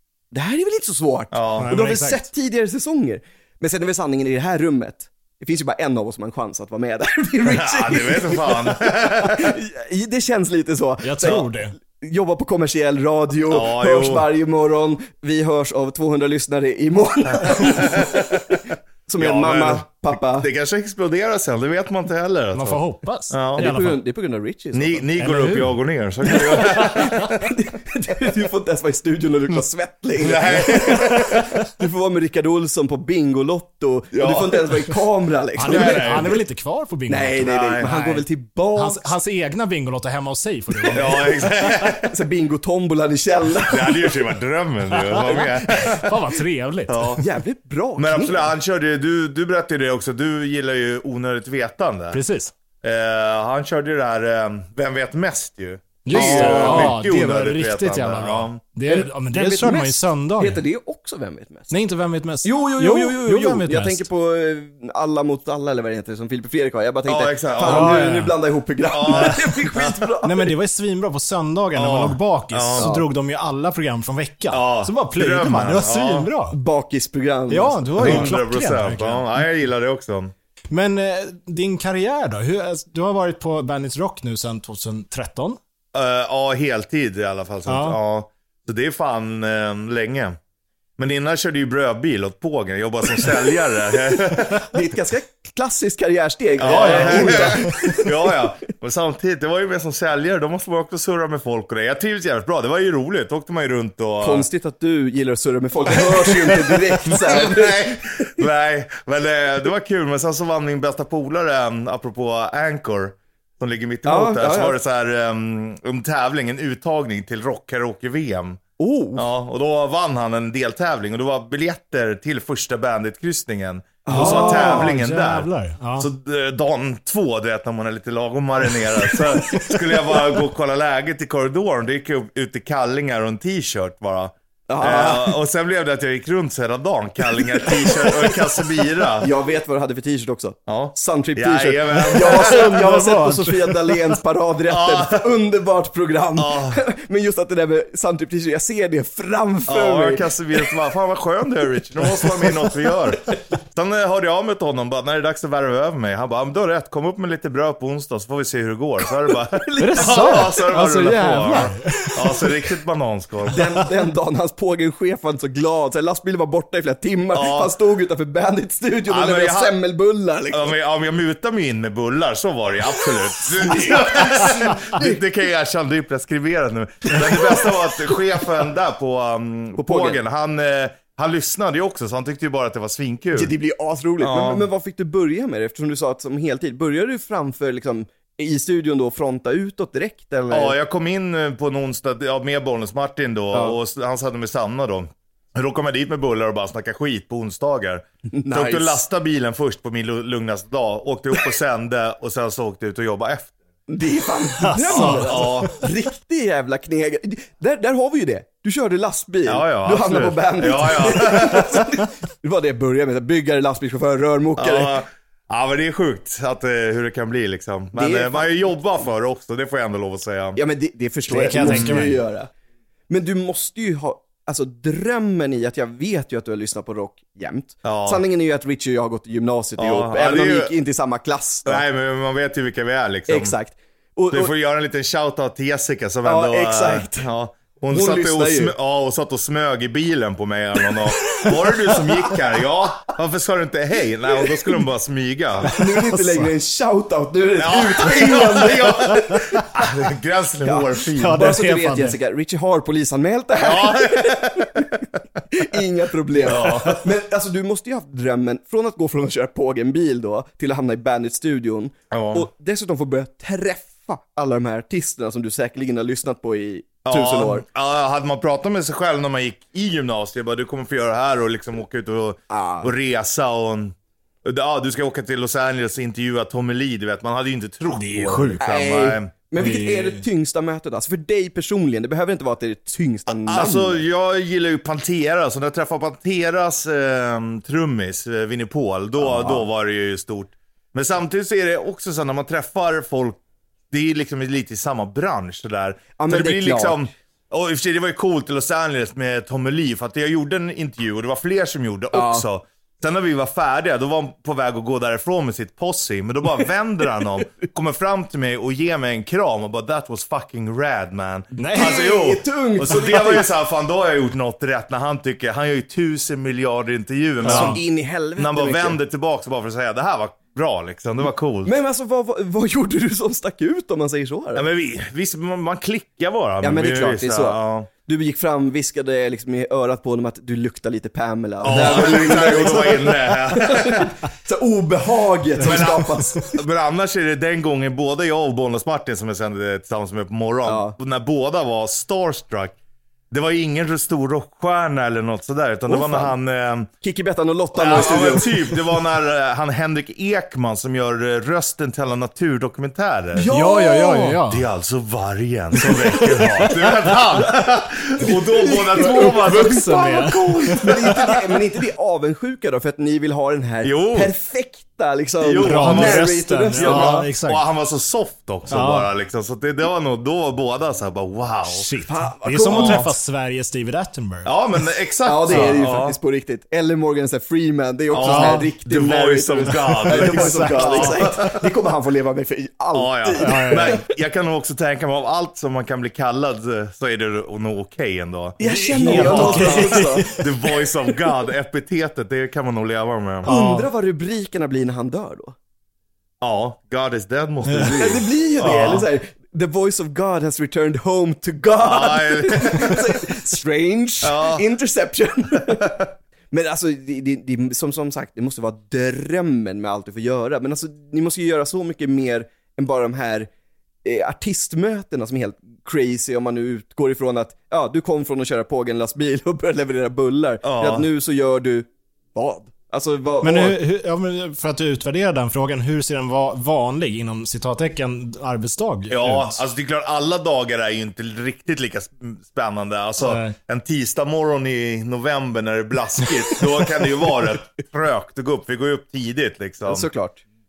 det här är väl inte så svårt? Ja. Och du har men väl exakt. sett tidigare säsonger? Men sen är väl sanningen i det här rummet, det finns ju bara en av oss som har en chans att vara med där. Det är Ja, det Richie. vet jag fan. I- det känns lite så. Jag tror det. Jobba på kommersiell radio, Ja, hörs jo. varje morgon, vi hörs av 200 lyssnare i månaden. Som är Ja, en mamma men- pappa. Det kanske exploderar sen, det vet man inte heller. Man får hoppas. Ja. I Det är, alla på fall. grund, det är på grund av Richies. Ni, ni går Eller upp, hur? jag går ner. Så kan det vara. Du får inte ens vara i studion och lukta svett längre. Nej. Du får vara med Rickard Olsson på Bingolotto. Ja. Och du får inte ens vara i kamera liksom. Han är, Nej, väl, nej. han är väl inte kvar på Bingolotto? Nej, nej, nej. Nej, Men han nej. går väl tillbaka. Hans, hans egna Bingolotto hemma hos sig får du vara med. Ja, exakt. Så här bingotombolan i källaren. Det hade ju i och för sig varit drömmen nu, att vara med. Fan vad trevligt. Jävligt bra Men knep. absolut, han körde ju, du, du berättade ju det också, du gillar ju onödigt vetande. Precis. Eh, han körde ju det här, eh, Vem vet mest ju. Just Det är det, ju ja, mycket det var onödigt riktigt vetande, jävla ja. bra. Det, är- ja, men det körde man ju söndag. Heter det också Vem vet mest? Nej, inte Vem vet mest? Jo, jo, jo, jo, jo, Vem jo. vet Jag mest? tänker på eh, Alla mot alla eller vad det heter som Filip och Fredrik har. Jag bara tänkte, Ja, exakt. fan Ja, nu, ja, ja. nu blandar jag ihop program. det blir skitbra. Nej men det var ju svinbra på söndagen när man låg bakis. Så drog de ju alla program från veckan. Ja. Så bara plöjde Drömmen, man. Det var ja. svinbra. Bakisprogram. Ja, du var ju 100 klockren. procent. verkligen. Ja, jag gillar det också. Men eh, din karriär då? Hur, alltså, du har varit på Bandits Rock nu sedan 2013. Eh, Ja, heltid i alla fall. Så, Ja. att, ja. så det är fan eh, länge. Men innan körde jag ju brödbil åt pågen, jobbade som säljare. Det är ett ganska klassiskt karriärsteg. Ja, ja, Eh, ja. ja, ja. Men samtidigt, det var ju mer som säljare, då måste man också surra med folk och det. Jag trivdes jävligt bra, det var ju roligt. Då åkte man ju runt och... Konstigt att du gillar att surra med folk. Det hörs ju inte direkt så här. Nej, nej, men eh, det var kul. Men sen så vann min bästa polare, em, apropå Anchor, som ligger mitt emot Ja, där, ja, så ja. var det så här em, en tävling, en uttagning till rockkaraoke-VM. Oh, Ja, och då vann han en deltävling och det var biljetter till första Bandit-kryssningen. Och så var tävlingen där. Ah, jävlar. Ja. Så eh, dagen två, du vet när man är lite lagom marinerad, så skulle jag bara gå och kolla läget i korridoren. Då gick jag upp- ut i kallingar och en t-shirt bara. Ah. Eh, och sen blev det att jag gick runt så hela dagen, kallingar, t-shirt och en kasse bira. jag vet vad du hade för t-shirt också. Ja. Suntrip t-shirt. Jajamän. Jag har, sett, jag har sett på Underbart. Sofia Dahléns paradrätter. Underbart program. Men just att det där med Suntrip t-shirt, jag ser det framför Ja, mig. jag kastade bilen och bara, fan vad skön du är Richard, nu måste vara med i något vi gör. Sen eh, hörde jag av mig till honom, bara, när det är dags att värva över mig. Han bara, "Ja, men du har rätt, kom upp med lite bröd på onsdag så får vi se hur det går. Så är det bara... Är det sant? Ja, så är det bara Alltså, rulla jävlar. på. Ja, så riktigt bananskal. Den, den dagen hans pågenchef var inte så glad, så här, lastbilen var borta i flera timmar. Han stod utanför Bandit-studion Ja, och men levererade jag- semmelbullar. Liksom. Ja, men, ja, men jag mutade mig in med bullar, så var det ju, absolut. det, det kan jag erkänna, det är preskriberat nu. Men det bästa var att chefen där på, um, på Pågen. Pågen, han, eh, han lyssnade ju också, så han tyckte ju bara att det var svinkul. Ja, det blir asroligt. Typ. Ja. Men, men vad fick du börja med? Eftersom du sa att som heltid, började du framför liksom, i studion då fronta utåt direkt eller? Ja, jag kom in eh, på en onsdag ja, med Bollnäs-Martin då och s- han hade med Sanna då. Då kom jag dit med bullar och bara snackade skit på onsdagar. Så åkte och lastade bilen först på min lu- lugnaste dag, åkte upp och sände och sen så åkte jag ut och jobbade efter. Det är fan drömmen alltså. Riktig jävla kneg. Där, där har vi ju det. Du körde lastbil, Ja, ja, du hamnade på absolut. Bandit. Ja, det var det jag började med, byggare, lastbilschaufför, rörmokare. Ja, ja men det är sjukt att, eh, hur det kan bli liksom. Men Det är eh, man har ju jobbat för det också, det får jag ändå lov att säga. Ja men det, det förstår Det jag, kan det jag måste tänka du mig. göra. Men du måste ju ha, alltså drömmen i att jag vet ju att du har lyssnat på rock jämt. Ja. Sanningen är ju att Richie och jag har gått i gymnasiet Ja, ihop, ja, även det om vi är ju- gick inte i samma klass. Då. Nej, men man vet ju vilka vi är liksom. Exakt. Och, och, Du får göra en liten shoutout till Jessica som Ja, ändå... eh, exakt. Ja, Hon hon, satt och lyssnar ju. smö- ja, och satt och smög i bilen på mig eller någon dag. Var det du som gick här? Ja. Varför sa du inte hej? Nej, och då skulle hon bara smyga. nu är det inte längre en shout-out, nu är det ett Ja, ja. Ah, Gränsen är hårfin. Ja, det- Bara så att du är fan vet det. Jessica, Richie har polisanmält det här. Ja. Inga problem. Men alltså du måste ju ha haft drömmen, från att gå från att köra pågenbil då, till att hamna i Bandit-studion. Ja. Och dessutom få börja träffa alla de här artisterna som du säkerligen har lyssnat på i tusen år. Ja, hade man pratat med sig själv när man gick i gymnasiet, bara du kommer få göra det här och liksom åka ut och, Ja. och resa och... Ja, du ska åka till Los Angeles och intervjua Tommy Lee, du vet. Man hade ju inte trott Det är sjukt. Men vilket är det tyngsta mötet? Alltså för dig personligen, det behöver inte vara att det är det tyngsta namnet. Alltså jag gillar ju Pantera, så när jag träffade Panteras eh, trummis, eh, Vinnie Paul, då, då var det ju stort. Men samtidigt så är det också så här, när man träffar folk, det är liksom lite i samma bransch sådär. men så liksom- det är klart. och i och för sig, det var ju coolt i Los Angeles med Tommy Lee, för att jag gjorde en intervju och det var fler som gjorde också. Sen när vi var färdiga, då var han på väg att gå därifrån med sitt posse, men då bara vänder han om, kommer fram till mig och ger mig en kram och bara “That was fucking rad man”. Nej, alltså, jo. tungt. Och så det var ju såhär, fan då har jag gjort något rätt när han tycker, han gör ju tusen miljarder intervjuer, men han, Så in i helvete när han bara mycket. vänder tillbaka bara för att säga “Det här var bra liksom, det var coolt”. Men alltså vad, vad, vad gjorde du som stack ut om man säger så? Här? Ja, men vi, visst, man, man klickar bara. Ja men det vi- är klart, vi- det är så. Ja. Du gick fram, viskade liksom i örat på honom att du luktar lite Pamela. Ja, Där var du exakt, inne. hon var inne. Så här obehaget som Men- skapas. Men annars är det den gången både jag och Bonus Martin som jag sände tillsammans med på morgonen, när båda var starstruck. Det var ju ingen stor rockstjärna eller något sådär, utan det Åh, var när fan. han... Eh, Kiki, Bettan och Lotta nu i ja, studion. men typ, det var när eh, han Henrik Ekman som gör eh, rösten till alla naturdokumentärer. Ja, ja, ja, ja, ja. Det är alltså vargen som väcker hat. Du vet han! Och då båda två var Uppvuxen med. coolt! Men är inte det, men är inte det avundsjuka då? För att ni vill ha den här Jo. perfekta liksom... Jo, han har narrator-rösten. rösten, Ja. Ja, exakt. Och han var så soft också Ja. bara liksom. Så det, det var nog då var båda så här bara wow. Shit. Fan, vad Det är som att coolt. träffa Sveriges David Attenborough. Ja men exakt ja, det är det ju så. faktiskt på riktigt. Eller Morgan så här, Freeman, det är också Ja. sån här riktig The voice narrator- of God. Nej, The voice of Exakt. God, exakt. Det kommer han få leva med för i Ja, allt. ja. Ja, ja. Men jag kan nog också tänka mig av allt som man kan bli kallad eh, så är det nog okej ändå. Jag känner det Helt någonstans också. The voice of God, epitetet, det kan man nog leva med. Undrar vad rubrikerna blir när han dör då? Ja, God is dead måste det Ja, bli. det blir ju det, eller så här, The voice of God has returned home to God. Ja, eller- Så här, Strange, interception. Men alltså, det, det, det, som, som sagt, det måste vara drömmen med allt du får göra. Men alltså, ni måste ju göra så mycket mer än bara de här eh, artistmötena som är helt crazy om man nu utgår ifrån att, ja, du kom från att köra pågenlastbil och började leverera bullar. Ja. Till att nu så gör du vad? Alltså, vad? Men, hur, hur, ja, men för att utvärdera den frågan, hur ser en va vanlig, inom citattecken, arbetsdag Ja, ut? alltså det är klart alla dagar är ju inte riktigt lika sp- spännande. Alltså Nej. en tisdag morgon i november när det är blaskigt, då kan det ju vara rätt trögt att gå upp. Vi går ju upp tidigt liksom. Såklart.